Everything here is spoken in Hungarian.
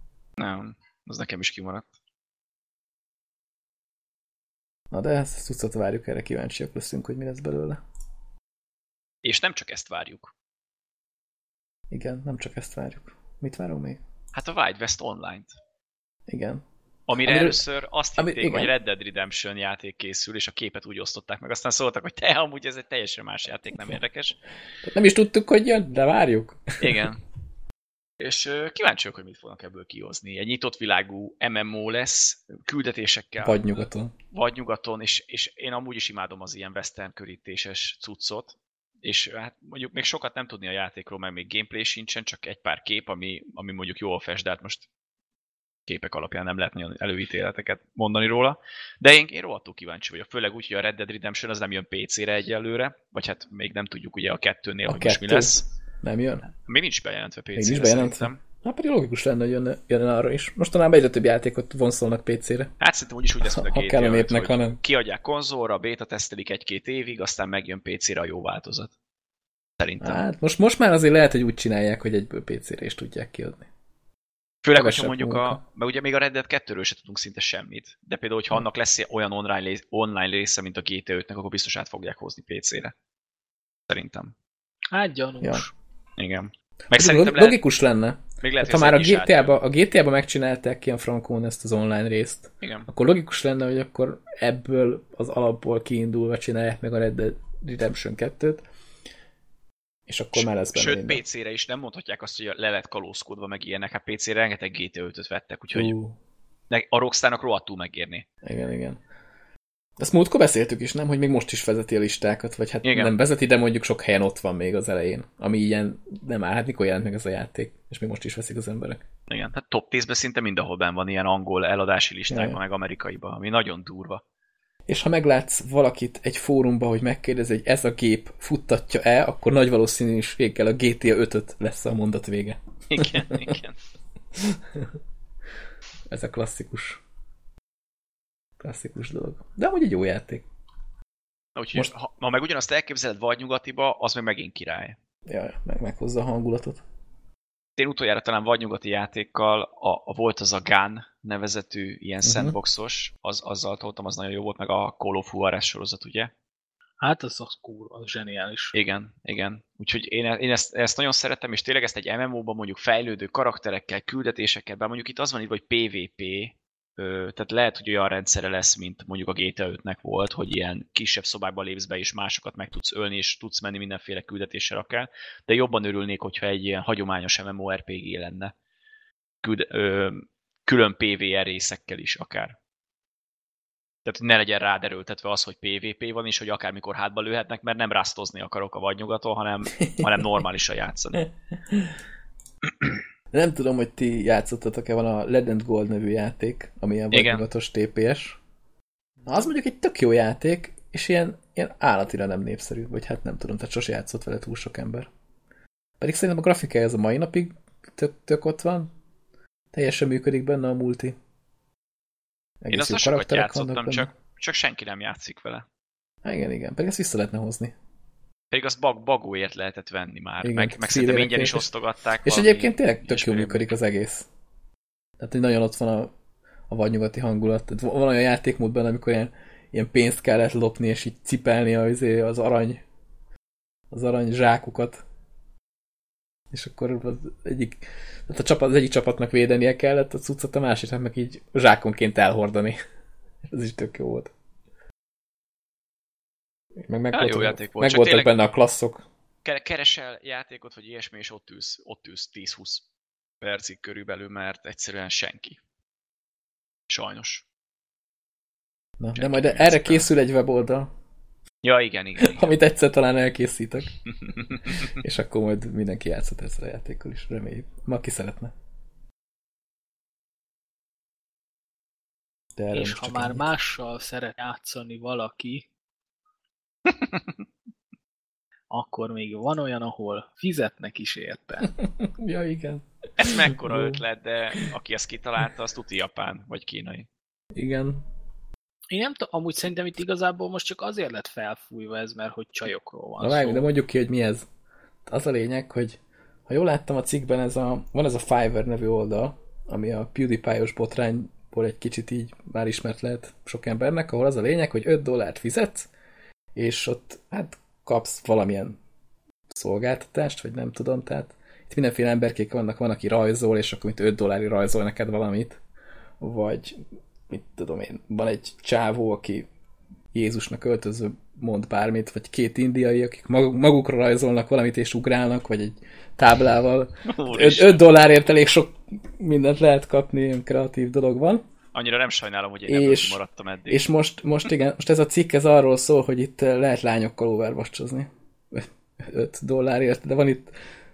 Nem, az nekem is kimaradt. Na de ezt cuccot várjuk, erre kíváncsiak leszünk, hogy mi lesz belőle. És nem csak ezt várjuk. Igen, nem csak ezt várjuk. Mit várunk még? Hát a Wild West Online-t. Igen. Amire Amiről- először azt ami- hitték, igen. hogy Red Dead Redemption játék készül, és a képet úgy osztották meg. Aztán szóltak, hogy te, amúgy ez egy teljesen más játék, nem érdekes. Nem is tudtuk, hogy jön, de várjuk. Igen. És ö, kíváncsi vagyok, hogy mit fognak ebből kihozni. Egy nyitott világú MMO lesz, küldetésekkel. Vagy nyugaton. vagy nyugaton, és, és én amúgy is imádom az ilyen western körítéses cuccot, és hát mondjuk még sokat nem tudni a játékról, mert még gameplay sincsen, csak egy pár kép, ami, ami mondjuk jól fest, de hát most képek alapján nem lehet nagyon előítéleteket mondani róla. De én, én rohadtul kíváncsi vagyok, főleg úgy, hogy a Red Dead Redemption az nem jön PC-re egyelőre, vagy hát még nem tudjuk ugye a kettőnél, A hogy most mi kettő? lesz. Nem jön? Még nincs bejelentve PC-re Még nincs bejelentve? Hát pedig logikus lenne, hogy jönne, jönne arra is. Mostanában egyre több játékot vonszolnak PC-re. Hát szerintem úgyis úgy lesz, mint a Ha GTA kell a 5, népnek, hanem. kiadják konzolra, beta tesztelik egy-két évig, aztán megjön PC-re a jó változat. Szerintem. Hát most, most már azért lehet, hogy úgy csinálják, hogy egyből PC-re is tudják kiadni. Főleg, hogyha mondjuk munka. a... Mert ugye még a Red Dead 2-ről se tudunk szinte semmit. De például, hogyha annak lesz olyan online, online része, mint a GTA 5-nek, akkor biztos át fogják hozni PC-re. Szerintem. Hát gyanús. Ja. Igen. Meg szerintem log- lehet, logikus lenne. még lehet, Hát, ha már a GTA-ba, a GTA-ba megcsinálták ilyen frankón ezt az online részt. Igen. akkor logikus lenne, hogy akkor ebből az alapból kiindulva csinálják meg a Red Dead Redemption 2-t, és akkor már lesz benne Sőt, minden. PC-re is nem mondhatják azt, hogy le lett kalózkodva, meg ilyenek. Hát PC-re rengeteg GTA 5-öt vettek, úgyhogy ne- a Rockstarnak rohadtul megérni. igen, igen. Ezt múltkor beszéltük is, nem? Hogy még most is vezeti a listákat, vagy hát Igen. nem vezeti, de mondjuk sok helyen ott van még az elején. Ami ilyen, nem áll, hát mikor jelent meg ez a játék, és még most is veszik az emberek. Igen, hát top 10-ben szinte mindenhol benn van ilyen angol eladási listákban, Jaj. meg amerikaiban, ami nagyon durva. És ha meglátsz valakit egy fórumba, hogy megkérdezi, hogy ez a gép futtatja-e, akkor nagy valószínűséggel a GTA 5-öt lesz a mondat vége. Igen, igen. Ez a klasszikus. Klasszikus dolog. De amúgy egy jó játék. Úgyhogy Most- Most... ha, ha meg ugyanazt elképzeled vagy nyugatiba, az meg megint király. Ja, meg meghozza a hangulatot. Én utoljára talán vagy nyugati játékkal, a, a volt az a Gun nevezetű ilyen uh-huh. sandboxos, az, azzal toltam, az nagyon jó volt, meg a Call of Juarez sorozat, ugye? Hát az az kurva, az zseniális. Igen, igen. Úgyhogy én, én ezt, ezt nagyon szeretem, és tényleg ezt egy MMO-ban mondjuk fejlődő karakterekkel, küldetésekkel, bár mondjuk itt az van itt, hogy PvP, tehát lehet, hogy olyan rendszere lesz, mint mondjuk a GTA 5-nek volt, hogy ilyen kisebb szobákba lépsz be, és másokat meg tudsz ölni, és tudsz menni mindenféle küldetéssel akár, de jobban örülnék, hogyha egy ilyen hagyományos MMORPG lenne. Küld, ö, külön PvR részekkel is akár. Tehát ne legyen ráderőltetve az, hogy PvP van, és hogy akármikor hátba lőhetnek, mert nem rásztozni akarok a vadnyugaton, hanem, hanem normálisan játszani. De nem tudom, hogy ti játszottatok-e, van a Legend Gold nevű játék, ami ilyen Igen. vagyogatos TPS. Na, az mondjuk egy tök jó játék, és ilyen, ilyen állatira nem népszerű, vagy hát nem tudom, tehát sose játszott vele túl sok ember. Pedig szerintem a grafikája ez a mai napig tök, tök ott van, teljesen működik benne a multi. Én Egész azt jó sokat játszottam, csak, csak senki nem játszik vele. Há, igen, igen, pedig ezt vissza lehetne hozni. Pedig azt bag, bagóért lehetett venni már, Igen, meg, meg szerintem ingyen is osztogatták. És egyébként tényleg tök jól működik az egész. Tehát, hogy nagyon ott van a, a vadnyugati hangulat. Tehát van olyan játékmód benne, amikor ilyen, ilyen pénzt kellett lopni, és így cipelni az, az arany az arany zsákokat. És akkor az egyik, tehát a csapat, az egyik csapatnak védenie kellett a cuccot, a másiknak meg így zsákonként elhordani. Ez is tök jó volt. Meg, meg, Á, jó voltak, játék volt, meg voltak tényleg- benne a klasszok. Ke- Keresel játékot, vagy ilyesmi, és ott ülsz, ott ülsz 10-20 percig körülbelül, mert egyszerűen senki. Sajnos. Na, de Senki majd nem erre készül egy weboldal, Ja, igen, igen. igen. amit egyszer talán elkészítek, és akkor majd mindenki játszhat ezzel a játékkal is, reméljük. Ma ki szeretne. De És ha már ennyit. mással szeret játszani valaki, akkor még van olyan, ahol fizetnek is érte. ja, igen. Ez mekkora ötlet, de aki ezt kitalálta, az tuti japán, vagy kínai. Igen. Én nem tudom, amúgy szerintem itt igazából most csak azért lett felfújva ez, mert hogy csajokról van Na szó. várj, de mondjuk ki, hogy mi ez. Az a lényeg, hogy ha jól láttam a cikkben, ez a, van ez a Fiverr nevű oldal, ami a PewDiePie-os botrányból egy kicsit így már ismert lehet sok embernek, ahol az a lényeg, hogy 5 dollárt fizetsz, és ott hát kapsz valamilyen szolgáltatást, vagy nem tudom, tehát itt mindenféle emberkék vannak, van, aki rajzol, és akkor mint 5 dollári rajzol neked valamit, vagy mit tudom én, van egy csávó, aki Jézusnak öltöző mond bármit, vagy két indiai, akik magukra rajzolnak valamit és ugrálnak, vagy egy táblával. 5 dollárért elég sok mindent lehet kapni, ilyen kreatív dolog van. Annyira nem sajnálom, hogy én és, maradtam eddig. És most, most igen, most ez a cikk ez arról szól, hogy itt lehet lányokkal overwatchozni. 5 dollárért, de van itt